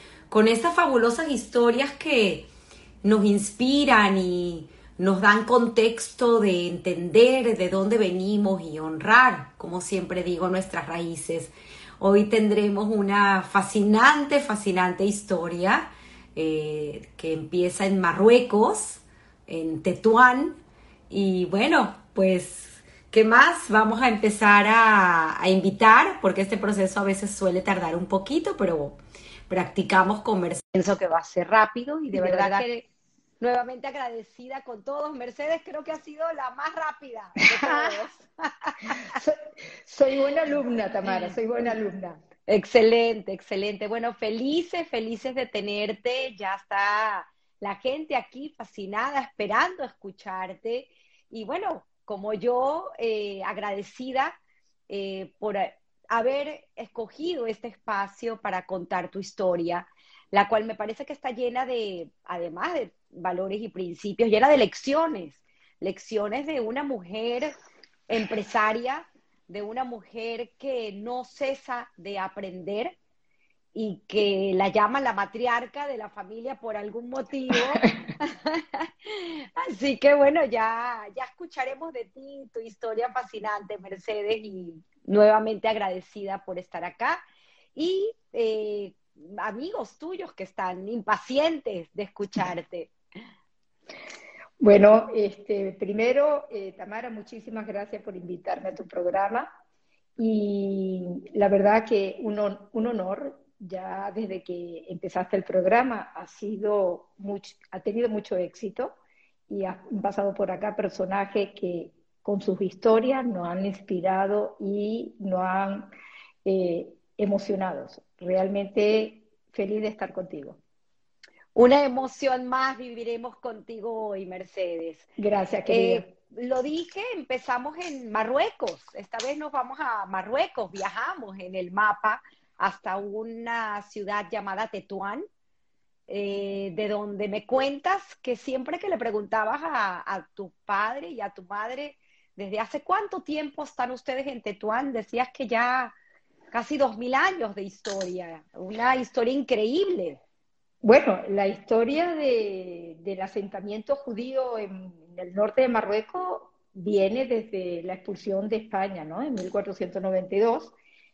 con estas fabulosas historias que nos inspiran y nos dan contexto de entender de dónde venimos y honrar, como siempre digo, nuestras raíces. Hoy tendremos una fascinante, fascinante historia eh, que empieza en Marruecos, en Tetuán, y bueno, pues, ¿qué más? Vamos a empezar a, invitar, porque este proceso a veces suele tardar un poquito, pero practicamos con Mercedes. Pienso que va a ser rápido y de, verdad, que nuevamente agradecida con todos. Mercedes creo que ha sido la más rápida de todos. soy, buena alumna, Tamara, soy buena alumna. Excelente, excelente. Bueno, felices, felices de tenerte. Ya está la gente aquí fascinada, esperando escucharte. Y bueno, como yo, eh, agradecida eh, por haber escogido este espacio para contar tu historia, la cual me parece que está llena de, además de valores y principios, llena de lecciones, lecciones de una mujer empresaria, de una mujer que no cesa de aprender y que la llama la matriarca de la familia por algún motivo. Así que bueno, ya, ya escucharemos de ti, tu historia fascinante, Mercedes, y nuevamente agradecida por estar acá. Y eh, amigos tuyos que están impacientes de escucharte. Bueno, este, primero, eh, Tamara, muchísimas gracias por invitarme a tu programa. Y la verdad que un, un honor ya desde que empezaste el programa ha, sido ha tenido mucho éxito y han pasado por acá personajes que con sus historias nos han inspirado y nos han eh, emocionado. Realmente feliz de estar contigo. Una emoción más viviremos contigo hoy, Mercedes. Gracias, querida. Eh, lo dije, empezamos en Marruecos. Esta vez nos vamos a Marruecos, viajamos en el mapa hasta una ciudad llamada Tetuán, eh, de donde me cuentas que siempre que le preguntabas a, tu padre y a tu madre, ¿desde hace cuánto tiempo están ustedes en Tetuán? Decías que ya casi dos mil años de historia, una historia increíble. Bueno, la historia del asentamiento judío en, en, el norte de Marruecos viene desde la expulsión de España, ¿no? En 1492